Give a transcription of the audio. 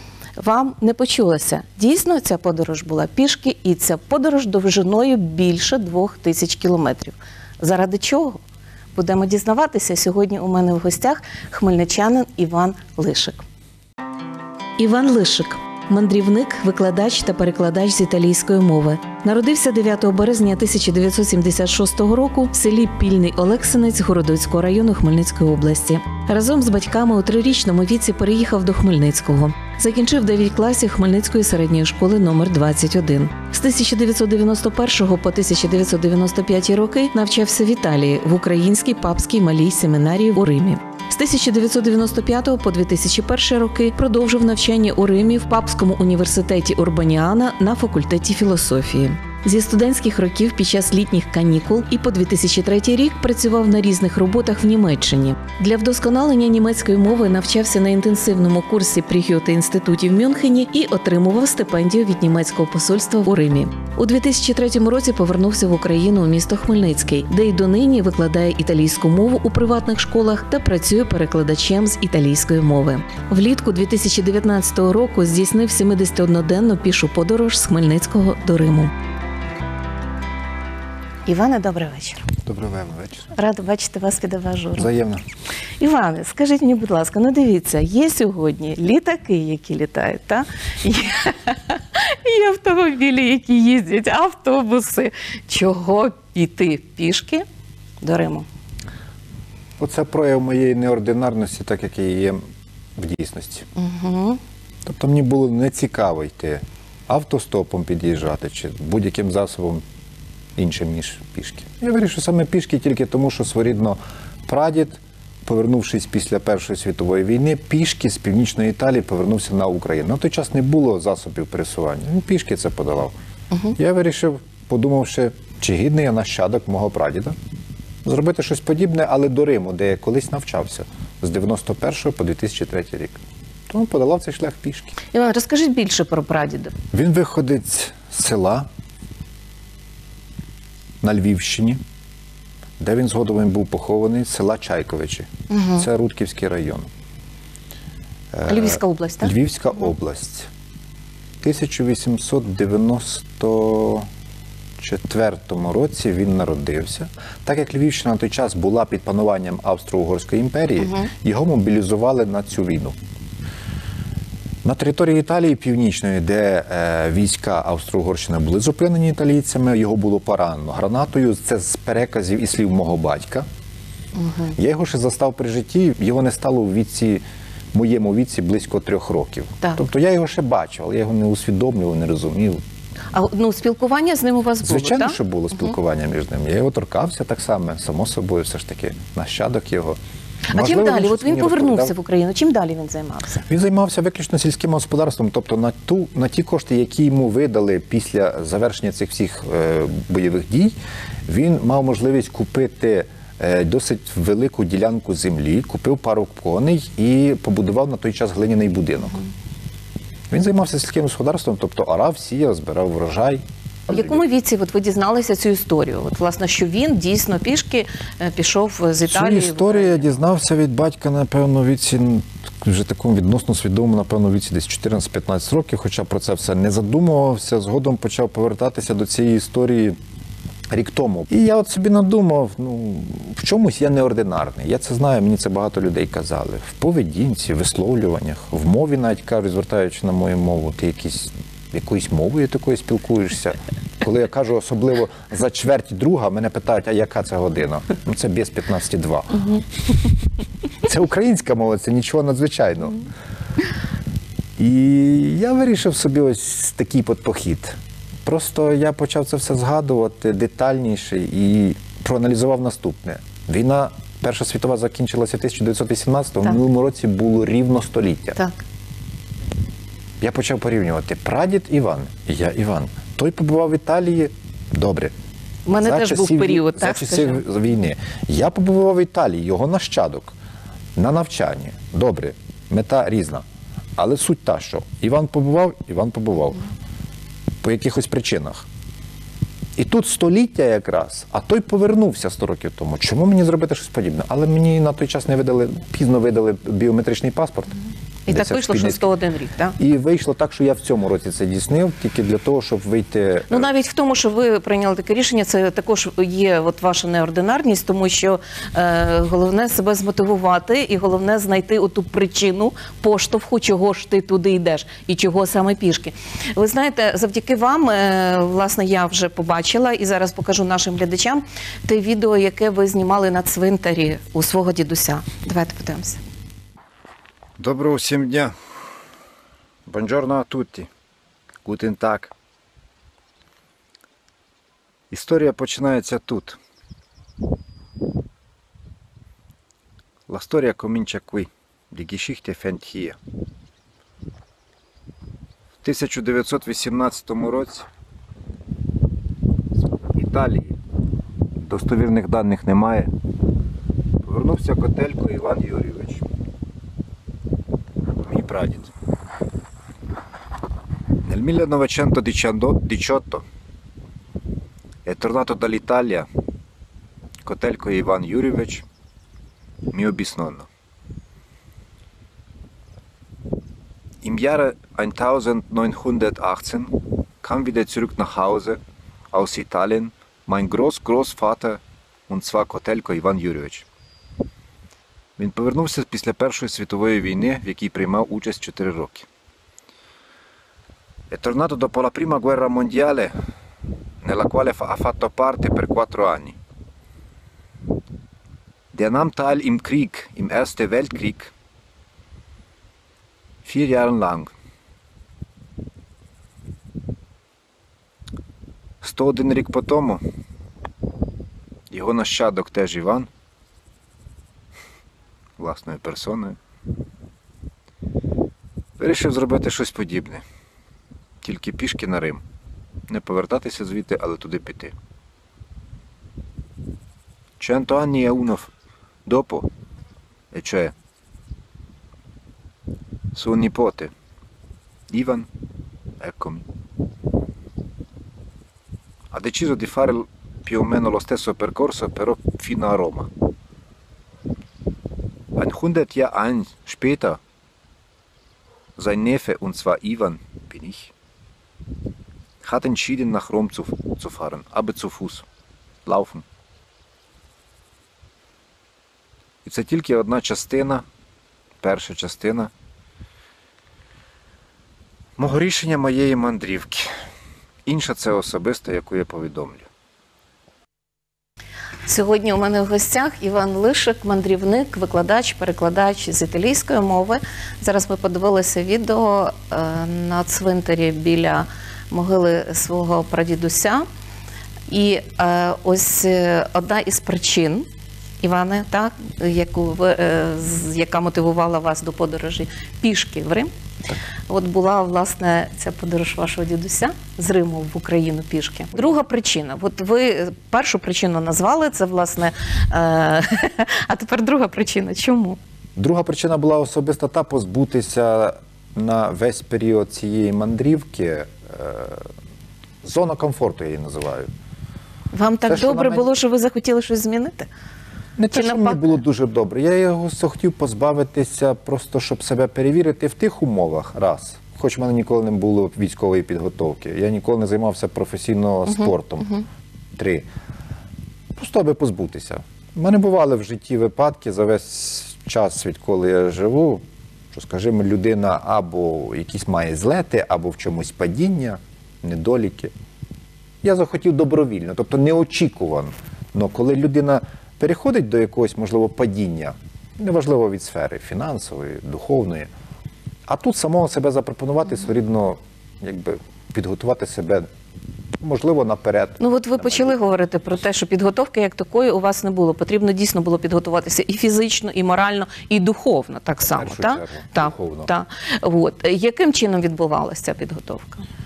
Вам не почулося. Дійсно, ця подорож була пішки, і ця подорож довжиною більше двох тисяч кілометрів. Заради чого? Будемо дізнаватися сьогодні. У мене в гостях хмельничанин Іван Лишик. Іван Лишик мандрівник, викладач та перекладач з італійської мови. Народився 9 березня 1976 року в селі Пільний Олексинець Городоцького району Хмельницької області. Разом з батьками у трирічному віці переїхав до Хмельницького. Закінчив 9 класів Хмельницької середньої школи номер 21. З 1991 по 1995 роки навчався в Італії в українській папській малій семінарії у Римі. З 1995 по 2001 роки продовжив навчання у Римі в Папському університеті Урбаніана на факультеті філософії. Зі студентських років під час літніх канікул і по 2003 рік працював на різних роботах в Німеччині. Для вдосконалення німецької мови навчався на інтенсивному курсі при Гьоте інституті в Мюнхені і отримував стипендію від німецького посольства у Римі. У 2003 році повернувся в Україну у місто Хмельницький, де й донині викладає італійську мову у приватних школах та працює перекладачем з італійської мови. Влітку 2019 року здійснив 71-денну пішу подорож з Хмельницького до Риму. Іване, добрий вечір. Добрий вечір. Рада бачити вас під абажуром. Взаємно. Іване, скажіть мені, будь ласка, ну дивіться, є сьогодні літаки, які літають, та? Є, є автомобілі, які їздять, автобуси. Чого піти пішки до Риму? Оце прояв моєї неординарності, так як і є в дійсності. Угу. Тобто мені було не цікаво йти автостопом під'їжджати чи будь-яким засобом іншим, ніж пішки. Я вирішив саме пішки тільки тому, що своєрідно прадід, повернувшись після Першої світової війни, пішки з північної Італії повернувся на Україну. На той час не було засобів пересування. Він пішки це подавав. Я вирішив, подумавши, чи гідний я нащадок мого прадіда, зробити щось подібне, але до Риму, де я колись навчався з 91 по 2003 рік. Тому подолав цей шлях пішки. Іван, розкажіть більше про прадіда. Він виходить з села на Львівщині, де він згодом був похований, з села Чайковичі. Це Рудківський район. Е, Львівська область, так? Львівська область. В 1894 році він народився. Так як Львівщина на той час була під пануванням Австро-Угорської імперії, його мобілізували на цю війну. На території Італії Північної, де е, війська Австро-Угорщини були зупинені італійцями, його було поранено гранатою. Це з переказів і слів мого батька. Я його ще застав при житті, його не стало в віці, моєму віці близько трьох років. Так. Тобто я його ще бачив, але я його не усвідомлював, не розумів. А ну, спілкування з ним у вас було, Звичайно, так? що було спілкування між ними. Я його торкався так само, само собою, все ж таки, нащадок його. А чим далі? От він повернувся розповідав. в Україну. Чим далі він займався? Він займався виключно сільським господарством, тобто на ту на ті кошти, які йому видали після завершення цих всіх е, бойових дій, він мав можливість купити е, досить велику ділянку землі, купив пару коней і побудував на той час глиняний будинок. Він займався сільським господарством, тобто орав, сіяв, збирав врожай. В якому віці от ви дізналися цю історію? От власне, що він дійсно пішки е, пішов з Італії. в- історію я дізнався від батька, напевно, віці вже такому відносно свідомому, напевно, віці десь 14-15 років, хоча про це все не задумувався. Згодом почав повертатися до цієї історії рік тому. І я от собі надумав, ну, в чомусь я неординарний. Я це знаю, мені це багато людей казали. В поведінці, висловлюваннях, в мові навіть кажуть, звертаючи на мою мову, ти якийсь якоюсь мовою такою спілкуєшся. Коли я кажу особливо за чверть друга, мене питають, а яка це година? Ну це без 15.2. Це українська мова, це нічого надзвичайного. І я вирішив собі ось такий похід. Просто я почав це все згадувати детальніше і проаналізував наступне. Війна Перша світова закінчилася в 1918 в минулому році було рівно століття. Так. Я почав порівнювати прадід Іван і я Іван. Той побував в Італії добре. У мене теж був часів- період, за так, часів війни. Я побував в Італії, його нащадок, на навчанні. Добре, мета різна. Але суть та, що Іван побував, Іван побував. По якихось причинах. І тут століття якраз, а той повернувся 100 років тому. Чому мені зробити щось подібне? Але мені на той час не видали, пізно видали біометричний паспорт. І так вийшло, що Хмельницький. 101 рік, так? І вийшло так, що я в цьому році це дійснив, тільки для того, щоб вийти. Ну навіть в тому, що ви прийняли таке рішення, це також є от ваша неординарність, тому що е, головне себе змотивувати, і головне знайти оту причину поштовху, чого ж ти туди йдеш, і чого саме пішки. Ви знаєте, завдяки вам, е, власне, я вже побачила і зараз покажу нашим глядачам те відео, яке ви знімали на цвинтарі у свого дідуся. Давайте подивимося. Доброго всім дня. A tutti. Guten Tag. Історія починається тут. La storia comincia qui. Hier. В 1918 році з Італії достовірних даних немає. Повернувся Котелько Іван Юрійович mio pradid. Nel 1918 è tornato dall'Italia Kotelko Ivan Yurievich, mio bisnonno. Im Jahre 1918 kam wieder zurück nach Hause aus Italien mein Groß-Großvater, und zwar Kotelko Ivan Yurievich. Він повернувся після Першої світової війни, в якій приймав участь 4 роки. Quale fa- ha fatto parte per 4 anni. Der nahm teil im Krieg, im Ersten Weltkrieg, vier Jahre lang. 101 рік по тому його нащадок теж Іван власною персоною. Вирішив зробити щось подібне. Тільки пішки на Рим. Не повертатися звідти, але туди піти. E f- dopo, e cioè suo nipote, Ivan, eccomi, ha deciso di fare più o meno lo stesso percorso, però fino a Roma. Ein hundert Jahre später, sein Neffe, und zwar Ivan, bin ich, hat entschieden, nach Rom zu, zu fahren, aber zu Fuß, laufen. І це тільки одна частина, перша частина мого рішення моєї мандрівки. Інша це особиста, яку я повідомлю. Сьогодні у мене в гостях Іван Лишик, мандрівник, викладач, перекладач з італійської мови. Зараз ми подивилися відео е, на цвинтарі біля могили свого прадідуся. І е, ось е, одна із причин, Іване, так, яку е, яка мотивувала вас до подорожі пішки в Рим. От була власне ця подорож вашого дідуся з Риму в Україну пішки. Друга причина. От ви першу причину назвали це, власне, е, а тепер друга причина. Чому? Друга причина була особиста та позбутися на весь період цієї мандрівки. Е, зона комфорту я її називаю. Вам так Те, добре на було, що ви захотіли щось змінити? Не те, що мені було дуже добре. Я його хотів позбавитися, просто щоб себе перевірити в тих умовах. Раз. Хоч в мене ніколи не було військової підготовки. Я ніколи не займався професійно спортом. Три. Просто аби позбутися. У мене бували в житті випадки за весь час, відколи я живу, що, скажімо, людина або якісь має злети, або в чомусь падіння, недоліки. Я захотів добровільно, тобто неочікувано. Но коли людина переходить до якогось, можливо, падіння, неважливо від сфери фінансової, духовної, а тут самого себе запропонувати, своєрідно якби, підготувати себе можливо, наперед. Ну от ви почали говорити про те, що підготовки як такої у вас не було. Потрібно дійсно було підготуватися і фізично, і морально, і духовно так само. так? Так, духовно. так. От. Яким чином відбувалася ця підготовка?